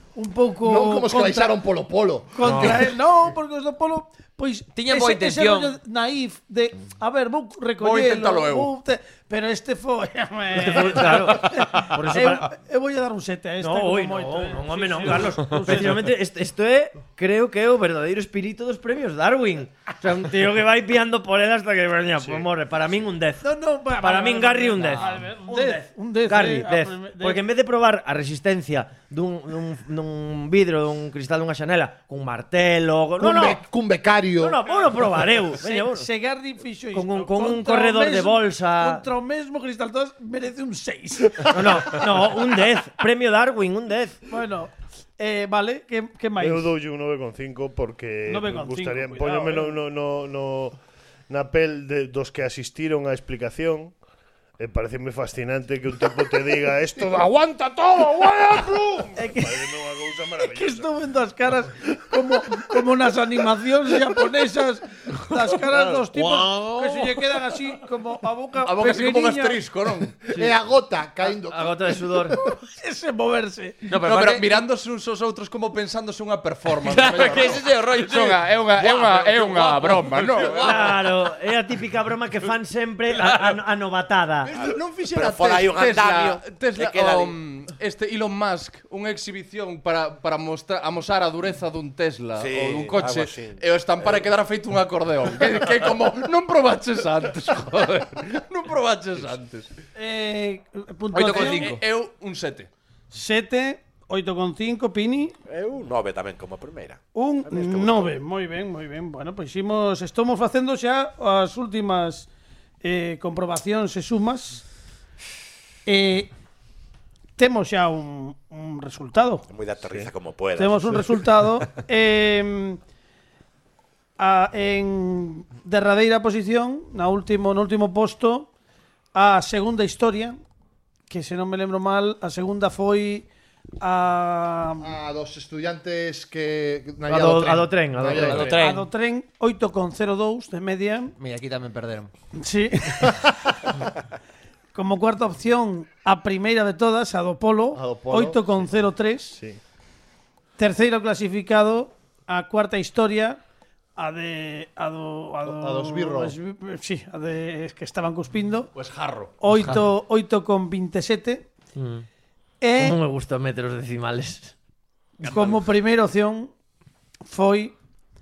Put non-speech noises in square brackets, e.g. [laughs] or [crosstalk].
un pouco non como os que contra- baixaron polo polo. Contra él, no, porque os do Polo pois Tiñan boa intención. rollo naif de, a ver, vou recollelo. Vou intentalo eu. vou te- pero este [laughs] foi, Foi, Claro. Por eso eu, para... eu voulle dar un 7 eh, a esta No, como oi, non, moito, eh. non, home, non, [laughs] Carlos. Precisamente, est- isto é, creo que é o verdadeiro espírito dos premios Darwin. O sea, un tío que vai piando por ela hasta que, veña, pues morre. Para min un 10. No, no, va- Para vale, min vale, Garry un 10. vale, vale, Un Un ah, 10, 10. un 10. Garry, eh, a 10. primer- Porque en vez de probar a resistencia dun, dun, dun vidro, dun cristal, dunha xanela, cun martelo... Con... No, Cun, no, be- cun becario. no, no, vou no probar [laughs] eu. Se, Veña, vou. se Garry fixo isto Con un- con un contra o corredor de mesmo- bolsa. Contra o mesmo Cristal Todas merece un [laughs] 6 No, no, no, un 10. Premio Darwin, un 10. Bueno, eh, vale, que, que máis? Eu doulle un 9,5 porque 9,5, me gustaría cuidado, póñome eh. no, no, no, no na pel de, dos que asistiron á explicación. E pareceme fascinante que un tipo te diga [laughs] isto aguanta todo, aguanta plum. É que- Pareceme unha cousa que [laughs] maravillosa. estou vendo as caras como como nas animacións japonesas das caras dos tipos que Guau. se lle quedan así como a boca A boca así como un pequeniña, asterisco, [laughs] non? E a gota caindo. A gota de sudor. [laughs] ese moverse No, pero, no, pero [laughs] mirándose uns aos outros como pensándose unha performance. Claro, que ese é o rollo. É unha, é unha, é unha, é unha broma, non? Claro, é a típica broma que fan sempre a, a, a novatada. Pero Non fixera fora hai un andamio, Tesla, e Tesla queda ali. um, este Elon Musk unha exhibición para, para mostra, amosar a dureza dun Tesla Sí, ou dun algo coche así. Eh. e o estampar e quedara feito un [laughs] acordeón que, que como non probaches antes [laughs] joder, non probaches antes eh, 8,5 puntuación eu un 7 7 8,5 Pini É un nove tamén como a primeira. Un 9, moi ben, moi ben. Bueno, pois imos, estamos facendo xa as últimas eh, comprobacións e sumas. Eh, temos xa un, un resultado. É moi da aterriza como puedas. Temos un resultado. Eh, a, en derradeira posición, na último, no último posto, a segunda historia, que se non me lembro mal, a segunda foi a... A dos estudiantes que... na A vía do, a do tren, a do Na vía tren. A do Do tren. tren 8,02 de media. Mira, aquí tamén perderon. [laughs] Sí. Como cuarta opción, a primeira de todas, a do Polo, A do Polo, 8,03. Sí. Terceiro clasificado, a cuarta historia, a de a do a do, A do esbirro. esbi- Sí, a de que estaban cuspindo, o Pues esjarro Pues 8 8,27. Mm. E Non me gusta meter os decimales. como primeira opción foi